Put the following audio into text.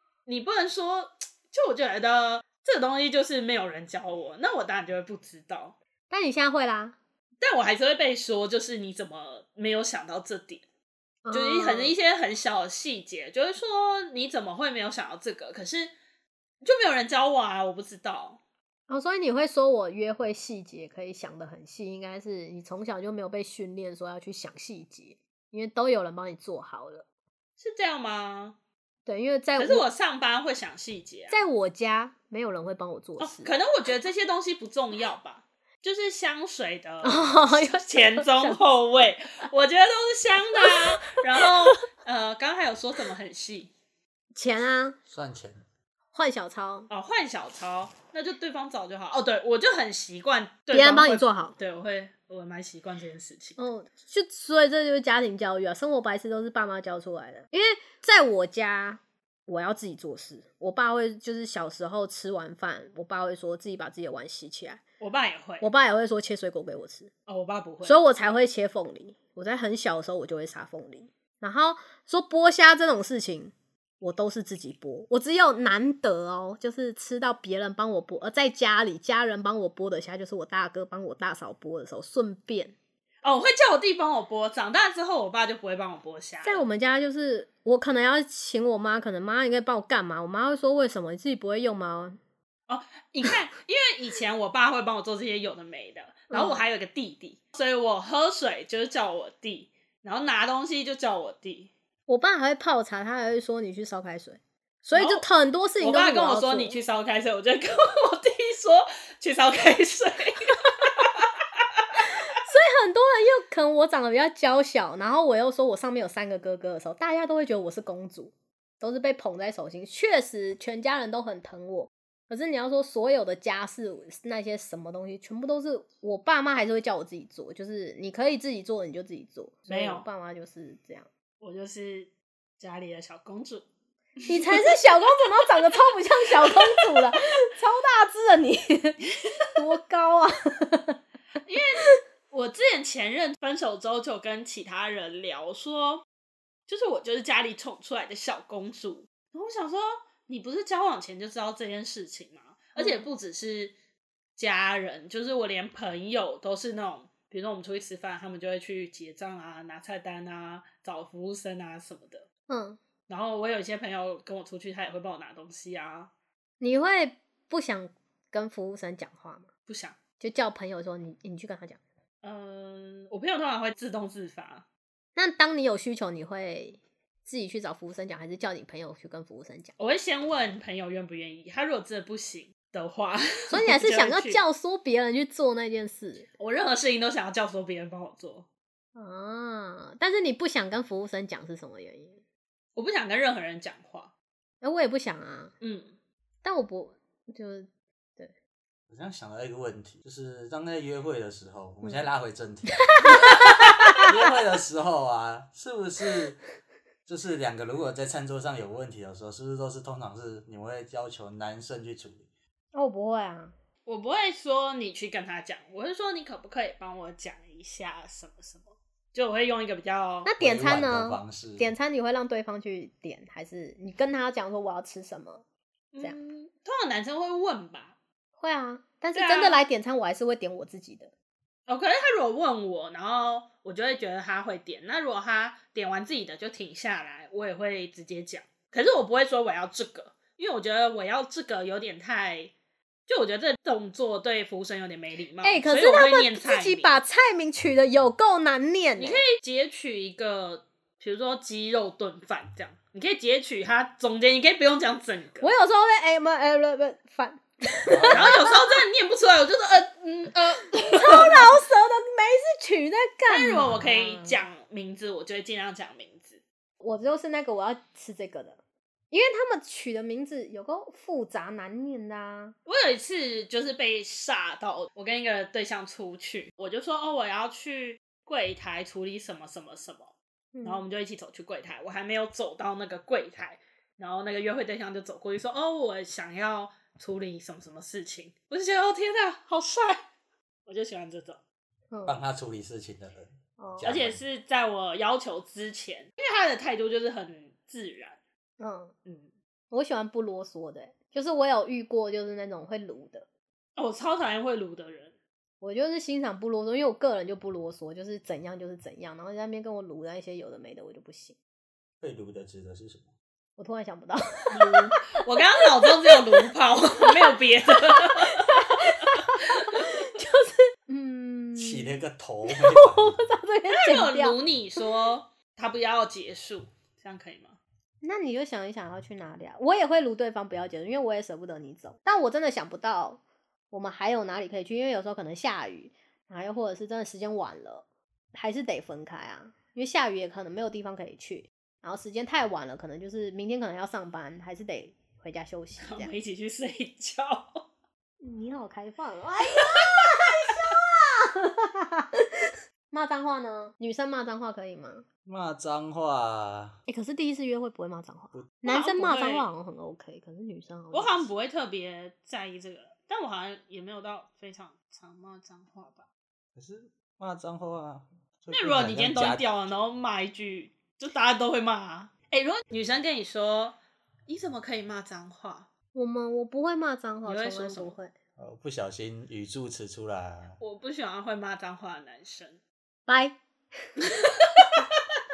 你不能说，就我觉得这个东西就是没有人教我，那我当然就会不知道，但你现在会啦，但我还是会被说，就是你怎么没有想到这点，就是很一嗯些很小的细节，就是说你怎么会没有想到这个，可是就没有人教我啊，我不知道，哦，所以你会说我约会细节可以想得很细，应该是你从小就没有被训练说要去想细节，因为都有人帮你做好了。是这样吗？对，因为在可是我上班会想细节、啊，哎在我家没有人会帮我做哦事，，可能我觉得这些东西不重要吧。就是香水 的哦又前中后味，我觉得都是香的、啊。然后呃，刚刚还有说什么很细钱啊，算钱，换小抄，哦，换小抄，那就对方找就好。哦，对我就很习惯对别人方帮你会，做好。对我会，我蛮习惯这件事情。嗯，就所以这就是家庭教育啊，生活白痴都是爸妈教出来的。因为在我家，我要自己做事，我爸会就是小时候吃完饭，我爸会说自己把自己的碗洗起来，我爸也会，我爸也会说切水果给我吃，哦，我爸不会，所以我才会切凤梨。我在很小的时候我就会杀凤梨，然后说剥虾这种事情，我都是自己剥，我只有难得哦，就是吃到别人帮我剥，而在家里家人帮我剥的虾，就是我大哥帮我大嫂剥的时候，顺便哦，我会叫我弟帮我剥。长大之后，我爸就不会帮我剥虾了。在我们家就是我可能要请我妈，可能妈你可以帮我干嘛？我妈会说为什么你自己不会用吗？你看，因为以前我爸会帮我做这些有的没的，然嗯后我还有一个弟弟，所以我喝水就是叫我弟，然后拿东西就叫我弟。我爸还会泡茶，他还会说你去烧开水，所以然就后很多事情我都是爸跟我我要说做你去烧开水，我就跟我弟说去烧开水。很多人又可能我长得比较娇小，然后我又说我上面有三个哥哥的时候，大家都会觉得我是公主，都是被捧在手心。确实，全家人都很疼我。可是你要说所有的家事那些什么东西，全部都是我爸妈还是会叫我自己做，就是你可以自己做你就自己做。所以没有我爸妈就是这样。 我就是家里的小公主，你才是小公主，然后长得超不像小公主了， 超大只的 你，多高啊！我之前前任分手之后，就有跟其他人聊说，就是我就是家里宠出来的小公主。然后我想说，你不是交往前就知道这件事情吗？而且不只是家人，就是我连朋友都是那种，比如说我们出去吃饭，他们就会去结账啊、拿菜单啊、找服务生啊什么的。嗯，然后我有一些朋友跟我出去，他也会帮我拿东西啊，你会不想跟服务生讲话吗？不想。就叫朋友说你你去跟他讲。嗯，我朋友通常会自动自发，那当你有需求，你会自己去找服务生讲，还是叫你朋友去跟服务 生讲？我会先问朋友愿不愿意，他如果真的不行的话， 所以你还是想我要就会去教唆别人去做那件事我任何事情都想要教唆别人帮我做，啊？但是你不想跟服务生讲是什么原因？我不想跟任何人讲话。哎、我也不想啊，嗯，但我不就是我刚想到一个问题，就是当在约会的时候，嗯我们现在拉回正 题。约会的时候啊，是不是就是两个如果在餐桌上有问题的时候，是不是都是通常是你会要求男生去处理？哦，我不会啊，我不会说你去跟他讲，我是说你可不可以帮我讲一下什么什么？就我会用一个比较那点餐委婉的呢方？式点餐你会让对方去点，还是你跟他讲说我要吃什么？这样嗯，通常男生会问吧。会啊，但是对啊真的来点餐，我还是会点我自己的。哦，可是他如果问我，然后我就会觉得他会点。那如果他点完自己的就停下来，我也会直接讲。可是我不会说我要这个，因为我觉得我要这个有点太，就我觉得这动作对服务生有点没礼貌。哎、可啊所以是我他会们念自菜己名把菜名取的有够难念、欸，你可以截取一个，比如说鸡肉炖饭这样，你可以截取它中间，你可以不用讲整个。我有时候会哎么哎不不反然后有时候真的念不出来，我就是呃嗯呃。饶舌的没事曲在 干嘛。啊但如果我可以，讲名字，我就会尽量讲名字。我就是那个我要吃这个的，因为他们取的名字有个复杂难念的啊，我有一次就是被吓到，我跟一个对象出去，我就说哦，我要去柜台处理什么什么什么，嗯然后我们就一起走去柜台。我还没有走到那个柜台，然后那个约会对象就走过去说哦，我想要处理什么什么事情。我就觉得哦天哪，好帅！我就喜欢这种，帮啊嗯，他处理事情的人，哦讲而且是在我要求之前，因为他的态度就是很自然，嗯，嗯。我喜欢不啰嗦的欸、就是我有遇过就是那种会卤的，哦我超讨厌会撸的人，我就是欣赏不啰嗦，因为我个人就不啰嗦，就是怎样就是怎样，然后在那边跟我卤那一些有的没的，我就不行。被撸的指的是嗯什么？我突然想不到，撸我刚刚脑中只有撸炮，没有别的。嗯， 起了个头，没我反不知道这边 他有剪掉。如你说他不要结束，这样可以吗？那你就想一想要去哪里啊？我也会如对方不要结束，因为我也舍不得你走。但我真的想不到我们还有哪里可以去，因为有时候可能下雨，然后又或者是真的时间晚了，还是得分开啊。因为下雨也可能没有地方可以去，然后时间太晚了，可能就是明天可能要上班，还是得回家休息我这样 们。一起去睡觉。你好开放 哦！哎呀，害羞啊！ 骂脏话呢？女生骂脏话可以吗？骂脏话，哎、可是第一次约会不会骂脏话，男生骂脏话好像很 OK，可是女生好像我好像不会特别在意这个，但我好像也没有到非常常骂脏话吧。可是骂脏话。那如果你今天东西假掉了，然后骂一句，就大家都会骂啊。哎、如果女生跟你说你怎么可以骂脏话，我们我不会骂脏话，你会从来说什不么会。哦，不小心语助词出来，啊我不喜欢会骂脏话的男生。拜，